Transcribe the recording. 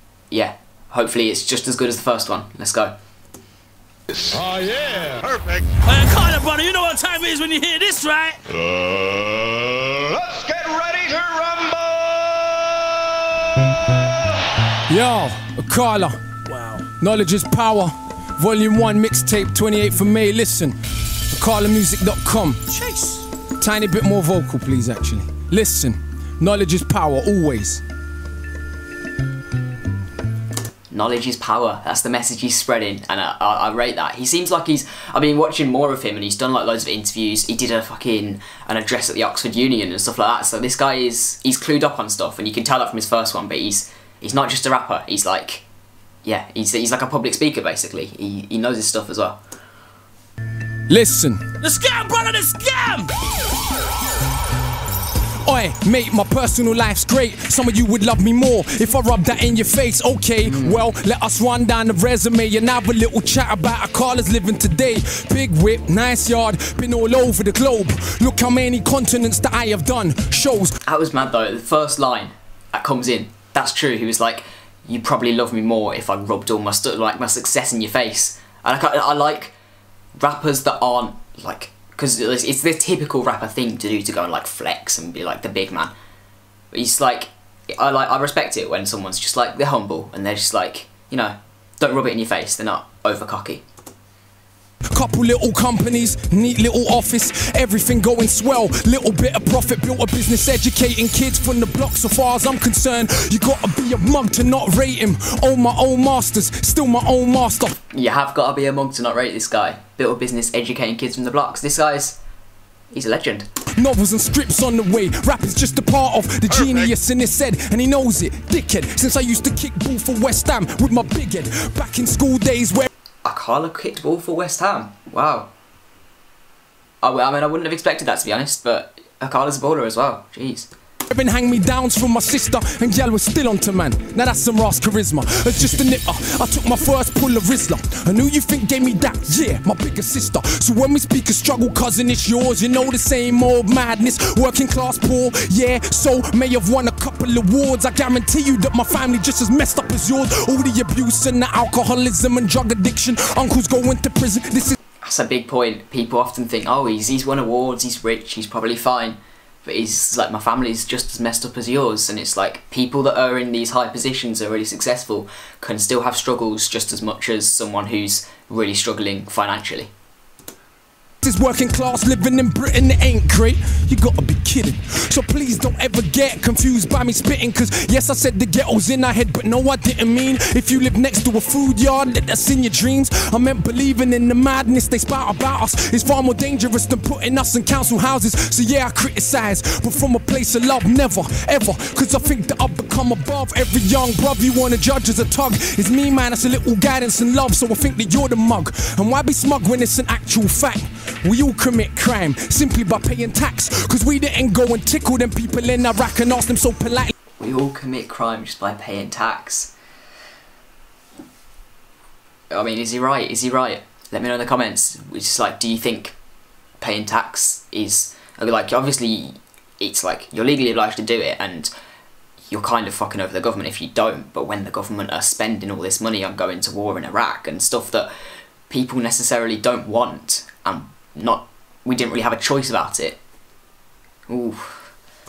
yeah, hopefully it's just as good as the first one. Let's go. Oh yeah, perfect. Hey, Carter, brother, you know what time it is when you hear this, right? Uh, let's get ready to rumble. Yo, Akala. Wow. Knowledge is power. Volume 1, mixtape 28 for May. Listen, AkalaMusic.com. Chase. Tiny bit more vocal, please, actually. Listen, knowledge is power, always. Knowledge is power. That's the message he's spreading, and I, I, I, rate that. He seems like he's. I've been watching more of him, and he's done like loads of interviews. He did a fucking an address at the Oxford Union and stuff like that. So this guy is he's clued up on stuff, and you can tell that from his first one. But he's he's not just a rapper. He's like, yeah, he's he's like a public speaker basically. He he knows his stuff as well. Listen. The scam, brother, the scam! Oi, mate, my personal life's great. Some of you would love me more if I rub that in your face. Okay, well, let us run down the resume and have a little chat about how Akala's living today. Big whip, nice yard, been all over the globe. Look how many continents that I have done. Shows. That was mad though. The first line that comes in, that's true. He was like, "You probably love me more if I rubbed all my like my success in your face." And I, I like rappers that aren't like because it's the typical rapper thing to do to go and like flex and be like the big man. He's like, I like I respect it when someone's just like they're humble and they're just like you know, don't rub it in your face. They're not over cocky. Couple little companies, neat little office, everything going swell. Little bit of profit, built a business educating kids from the block. So far as I'm concerned, you gotta be a monk to not rate him. Own my own masters, still my own master. You have gotta be a monk to not rate this guy. Built a business educating kids from the blocks. This guy's, he's a legend. Novels and strips on the way. Rap is just a part of the genius in his head, and he knows it. Dickhead, since I used to kick ball for West Ham with my big head. Back in school days where. Akala kicked ball for West Ham. Wow. I, I mean, I wouldn't have expected that to be honest, but Akala's a baller as well. Jeez. Been hang me downs from my sister, and gal was still onto man. Now that's some Ross charisma. It's just a nipper. I took my first pull of Rizla. And who you think gave me that? Yeah, my bigger sister. So when we speak of struggle, cousin, it's yours. You know the same old madness. Working class poor, yeah. So may have won a couple awards. I guarantee you that my family just as messed up as yours. All the abuse and the alcoholism and drug addiction. Uncles going to prison. This is. That's a big point. People often think, oh, he's he's won awards, he's rich, he's probably fine. But he's like my family's just as messed up as yours. And it's like people that are in these high positions are really successful can still have struggles just as much as someone who's really struggling financially is working class living in Britain it ain't great. You gotta be kidding. So please don't ever get confused by me spitting cause yes I said the ghetto's in our head but no I didn't mean if you live next to a food yard let us in your dreams. I meant believing in the madness they spout about us. Is far more dangerous than putting us in council houses. So yeah I criticize but from a place of love never ever. Cause I think that I've become above every young brother you wanna judge as a tug. Is me man it's a little guidance and love so I think that you're the mug. And why be smug when it's an actual fact we all commit crime simply by paying tax. Cause we didn't go and tickle them people in Iraq and ask them so politely. We all commit crime just by paying tax. I mean, is he right? Is he right? Let me know in the comments. It's just like, do you think paying tax is like obviously it's like you're legally obliged to do it and you're kind of fucking over the government if you don't. But when the government are spending all this money on going to war in Iraq and stuff that people necessarily don't want and not we didn't really have a choice about it. Ooh.